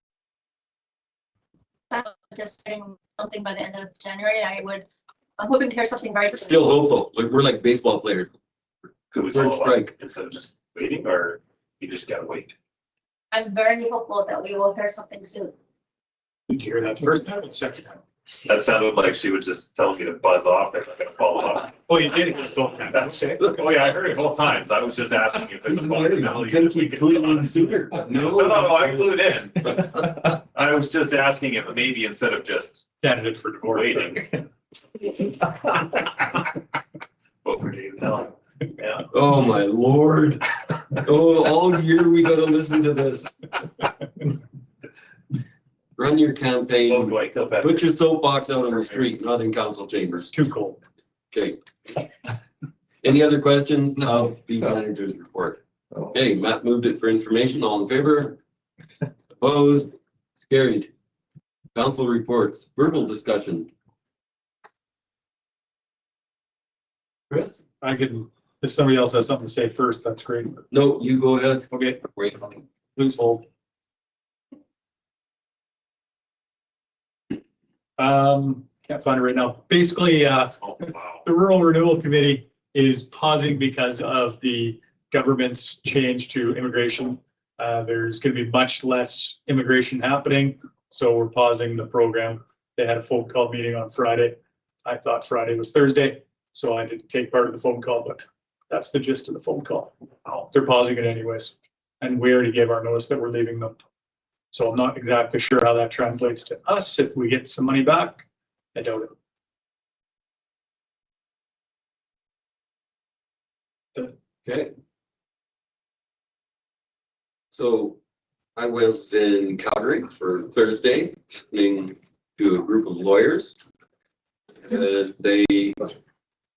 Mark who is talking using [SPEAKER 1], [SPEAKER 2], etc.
[SPEAKER 1] I'm Just getting something by the end of January. I would, I'm hoping to hear something very soon.
[SPEAKER 2] Still hopeful. Like, We're like baseball players.
[SPEAKER 3] Could we
[SPEAKER 2] Third
[SPEAKER 3] follow up
[SPEAKER 2] strike.
[SPEAKER 3] Instead of just waiting, or you just gotta wait?
[SPEAKER 1] I'm very hopeful that we will hear something soon.
[SPEAKER 4] Did you hear that first time and second time?
[SPEAKER 3] That sounded like she was just telling me to buzz off, they're not gonna follow up.
[SPEAKER 4] Oh, you did it just both times.
[SPEAKER 3] That's it. Oh, yeah, I heard it both times. I was just asking if there's a possibility. that we could-
[SPEAKER 2] sooner.
[SPEAKER 3] No, no, no, I flew it in. I was just asking if maybe instead of just
[SPEAKER 4] Candidate for divorce.
[SPEAKER 3] waiting. Vote for Dave Allen. Yeah.
[SPEAKER 2] Oh, my lord. Oh, all year we gotta listen to this. Run your
[SPEAKER 3] Vote
[SPEAKER 2] campaign,
[SPEAKER 3] Dwight Kilpatrick.
[SPEAKER 2] put your soapbox out on the street, not in council chambers.
[SPEAKER 4] It's too cold.
[SPEAKER 2] Okay. Any other questions of the manager's report?
[SPEAKER 5] No.
[SPEAKER 2] Okay, Matt moved it for information. All in favor? Opposed? It's carried. Council reports, verbal discussion. Chris?
[SPEAKER 4] I can, if somebody else has something to say first, that's great.
[SPEAKER 2] No, you go ahead.
[SPEAKER 4] Okay,
[SPEAKER 2] Wait.
[SPEAKER 4] please hold. Um, can't find it right now. Basically, uh,
[SPEAKER 3] Oh, wow.
[SPEAKER 4] the Rural Renewal Committee is pausing because of the government's change to immigration. Uh, there's gonna be much less immigration happening, so we're pausing the program. They had a phone call meeting on Friday. I thought Friday was Thursday, so I didn't take part of the phone call, but that's the gist of the phone call. They're pausing it anyways, and we already gave our notice that we're leaving them. So I'm not exactly sure how that translates to us, if we get some money back. I doubt it.
[SPEAKER 2] Okay. So I was in Calgary for Thursday, listening to a group of lawyers. Uh, they,